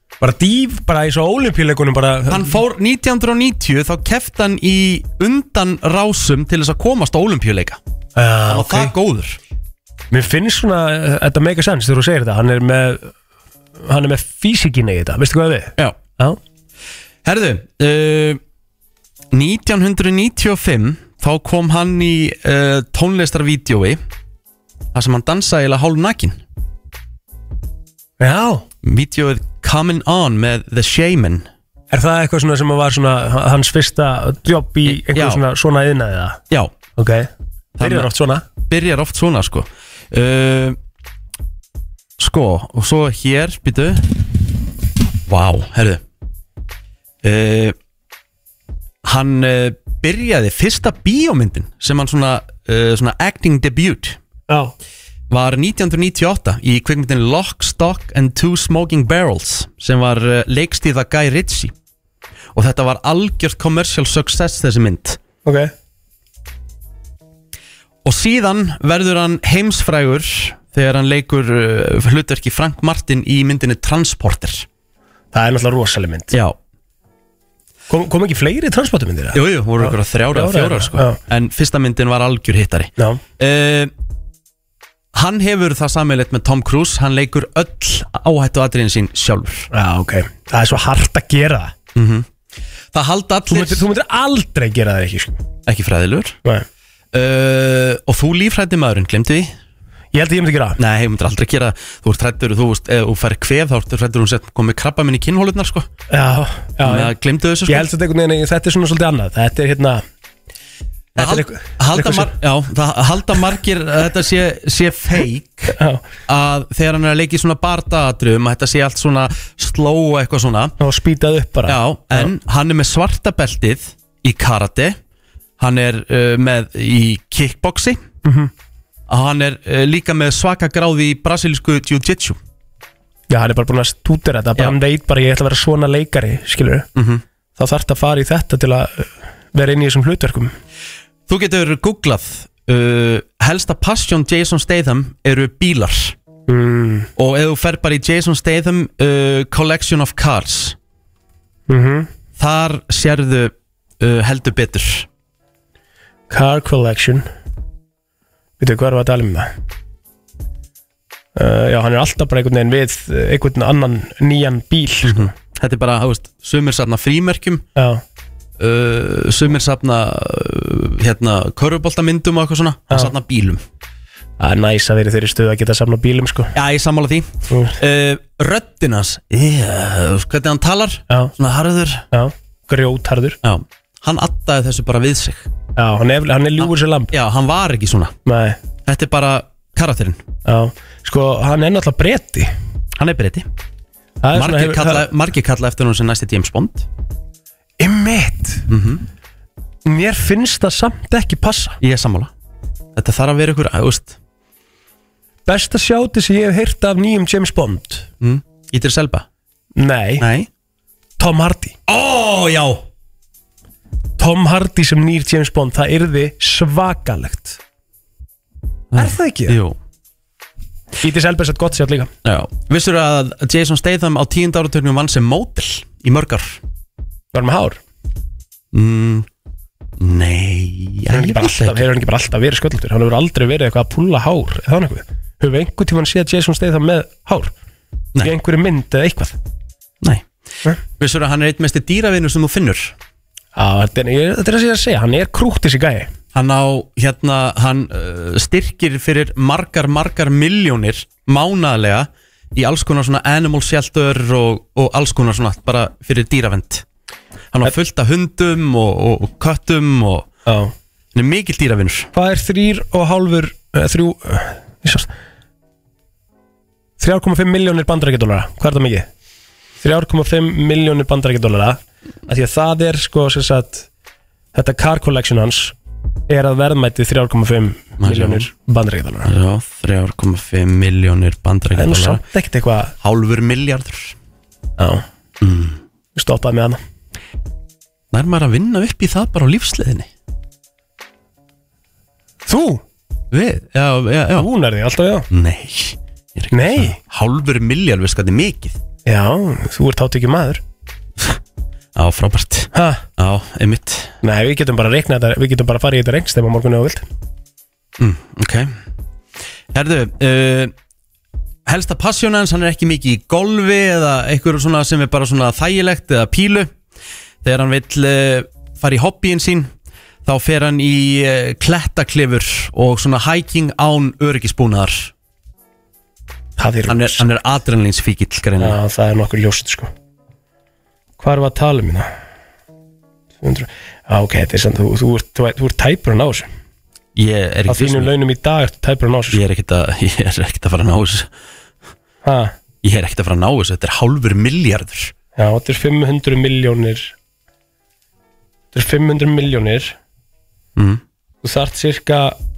Bara dýv, bara í svo olimpíuleikunum bara Hann fór 1990 þá keft hann í undan rásum til þess að komast á olimpíuleika Já, ok Það góður Mér finnst svona, uh, þetta make a sense þegar þú segir þetta Hann er með, hann er með físikinni í þetta, veistu hvað við? Já, Já. Herðu, uh, 1995 þá kom hann í uh, tónlistarvídjói þar sem hann dansaði eiginlega hálf nakin Já Vídjóið Coming On með The Shaman Er það eitthvað svona sem var svona hans fyrsta jobb í Já. einhver svona svona yðnaði það? Já Ok, byrjar oft svona Byrjar oft svona sko uh, Sko, og svo hér, býtu Vá, herðu uh, Hann uh, byrjaði fyrsta bíómyndin sem hann svona, uh, svona acting debut Já var 1998 í kvikmyndin Lock, Stock and Two Smoking Barrels sem var uh, leikstíða Guy Ritchie og þetta var algjört commercial success þessi mynd Ok og síðan verður hann heimsfrægur þegar hann leikur uh, hlutverki Frank Martin í myndinni Transporter Það er náttúrulega rosaleg mynd Já Kom, kom ekki fleiri transportumyndir það? Jú, jú, voru ykkur þrjára og fjórar sko. en fyrsta myndin var algjör hittari Já. uh, Hann hefur það sammeilegt með Tom Cruise hann leikur öll áhættu atriðin sín sjálfur Já, ok, það er svo hart að gera það -hmm. Það halda allir Þú myndir, þú myndir aldrei gera það ekki sko. Ekki fræðilegur Nei uh, Og þú lífrætti maðurinn, glemdi því? Ég held að ég myndi gera það Nei, ég myndi aldrei gera það. Þú ert hrættur, þú veist, ef þú fær kvef þá ertu um hrættur hún sett komið krabba minn í kinnhólutnar sko Já, já Þannig að glemdu þessu sko Ég held þetta einhvern veginn, þetta er svona svolítið annað Þetta er hérna Það hal- halda, mar, já, það halda margir að þetta sé, sé fake að þegar hann er að leika í svona bardaatrum að þetta sé allt svona slow og eitthvað svona og spýtað upp bara já, en hann er með svarta beltið í karate hann er uh, með í kickboxi Mhm. og hann er uh, líka með svaka gráði í brasilísku jiu-jitsu Já, hann er bara búin að stúdera þetta bara hann veit bara ég ætla að vera svona leikari skilur Mhm. þá þarf þetta að fara í þetta til að uh, vera inn í þessum hlutverkum Þú getur googlað uh, helsta passion Jason Statham eru bílar mm. og ef þú fer bara í Jason Statham uh, Collection of Cars Mm -hmm. þar sérðu uh, heldur betur Car Collection Veitu, hvað erum við að tala um það? Uh, já, hann er alltaf bara einhvern veginn við uh, einhvern annan nýjan bíl sko. Mhm. Þetta er bara, þú veist, sumir safna frímerkjum Já. uh, sumir safna uh, hérna, körfuboltamyndum og eitthvað svona hann safna bílum Það er næs að verið þeirri stuð að geta samla bílum sko. Já, ég sammála því uh, Röddin hans, yeah, hvernig hann talar Já. svona harður Já. grjótharður Já. Hann addaði þessu bara við sig Já, hann er, hann er ljúfur sér lamp Já, hann var ekki svona Nei. Þetta er bara karakterinn Já, sko, hann er náttúrulega bretti Hann er bretti Það er svona Margir hefur- kalla, margir kalla eftir hún sem næsti James Bond Mhm. Emmett Mér finnst það samt ekki passa Ég er sammála Þetta þarf að vera ykkur ást Besta sjáti sem ég hef heyrt af nýjum James Bond mm. Ítir Selba Nei. Nei Tom Hardy Ó, já Tom Hardy sem nýr James Bond Það yrði svakalegt Er það ekki? Jú Ítis Elbers er gott sjátt líka Já Vissur að Jason Statham á tíund áratögnum vann sem mótil í mörgar Var hann með hár? Mm, nei Hefur hann ekki bara alltaf, hefur hann ekki bara alltaf verið skölltur Hann hefur aldrei verið eitthvað að púlla hár eða þannig eitthvað Hefur einhvern tímann séð Jason Statham með hár? Nei. Í einhverju mynd eða eitthvað Vissur að hann er eitt mesti dýravinur sem þú finnur Já, þetta er, ég- þetta er það sem ég er að segja Hann er krútt þessi gæi Hann á, hérna, hann uh, styrkir fyrir margar, margar milljónir mánaðlega í alls konar svona animal shelter og, og alls konar svona bara fyrir dýravend Hann á fullt af hundum og, og, og köttum og Já. Hann er mikill dýravinur Hvað er þrýr og hálfur eh, Þrjú eh, ég sást. 3,5 miljónir bandarækjadólara Hvað er það mikið? 3,5 miljónir bandarækjadólara af Því að það er sko sem sagt, Þetta car collection hans Er að verðmæti 3,5 miljónir bandarækjadólara Já, 3,5 miljónir En bandarækjadólar samt ekkert eitthvað Hálfur miljardur Já mm. Stoppaði með hana Nær maður að vinna upp í það bara á lífsleðinni Þú? Við, já, já, já Þú nærði, alltaf já Nei, ég er ekki Nei. það. Hálfur miljard, veist hvað þetta er mikið Já, þú ert hátt ekki maður Já, frábært Ha? Já, einmitt Nei, við getum bara að reikna þetta Við getum bara að fara í þetta reikst Þegar morgun eða þú vilt mm, Ok Herðu, uh, helsta passjón hans Hann er ekki mikið í golfi Eða eitthvað svona sem er bara svona þægilegt Eða pílu Þegar hann vill uh, fara í hobbyin sín Þá fer hann í uh, klettaklifur Og svona hiking án öryggisbúnaðar er Hann er, hann er adrenalinsfíkil greinilega. Já, það er nokkur ljóst sko Hvað er að tala um það? 200 Já, ok, þetta er samt, þú, þú, ert- þú, ert- þú ert tæpur að ná þessu Ég Á er ekki þínum launum í dag ertu tæpur að ná þessu Ég er ekkert að, ég er ekkert að fara að ná þessu Ha? Ég er ekkert að fara að ná þessu, þetta er hálfur miljardur Já, þetta er 500 miljónir Þetta er 500 miljónir mm. Þú þart cirka